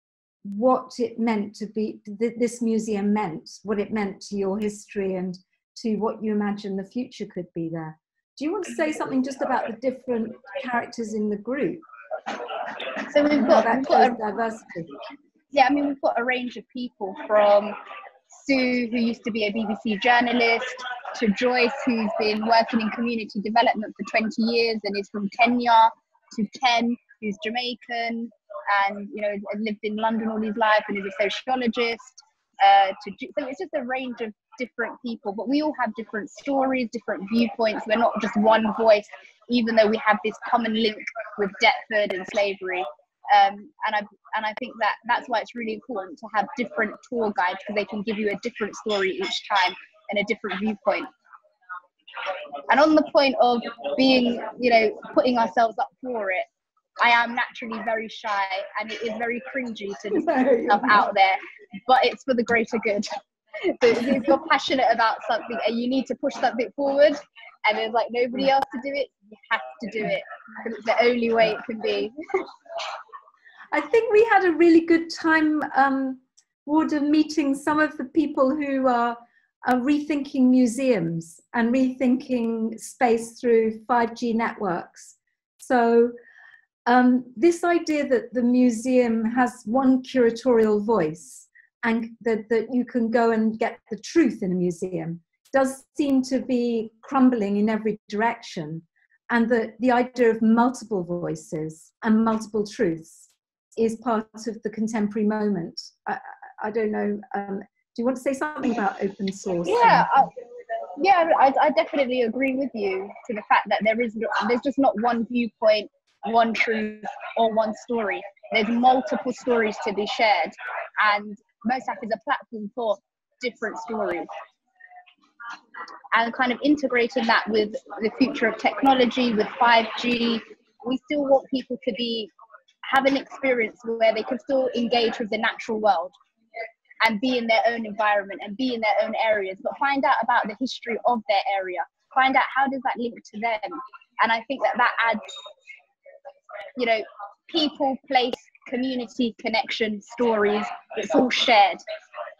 what it meant to be this museum meant what it meant to your history and to what you imagine the future could be there do you want to say something just about the different characters in the group So we've got, that we've got a, diversity. yeah, I mean, we've got a range of people from Sue, who used to be a BBC journalist, to Joyce, who's been working in community development for 20 years and is from Kenya, to Ken, who's Jamaican and you know lived in London all his life and is a sociologist. Uh, to so it's just a range of different people, but we all have different stories, different viewpoints. We're not just one voice, even though we have this common link with Deptford and slavery. Um, and I and I think that that's why it's really important to have different tour guides because they can give you a different story each time and a different viewpoint. And on the point of being, you know, putting ourselves up for it, I am naturally very shy and it is very cringy to just put stuff out there, but it's for the greater good. So if you're passionate about something and you need to push something forward and there's like nobody else to do it, you have to do it because it's the only way it can be. I think we had a really good time, um, Warda, meeting some of the people who are, are rethinking museums and rethinking space through 5G networks. So, um, this idea that the museum has one curatorial voice and that, that you can go and get the truth in a museum does seem to be crumbling in every direction. And the, the idea of multiple voices and multiple truths is part of the contemporary moment. I, I don't know. Um, do you want to say something about open source? Yeah, I, yeah, I, I definitely agree with you to the fact that there is there's just not one viewpoint, one truth, or one story. There's multiple stories to be shared, and MoSAF is a platform for different stories. And kind of integrating that with the future of technology, with 5G, we still want people to be have an experience where they can still engage with the natural world and be in their own environment and be in their own areas, but find out about the history of their area. Find out how does that link to them. And I think that that adds, you know, people, place, community, connection, stories. It's all shared.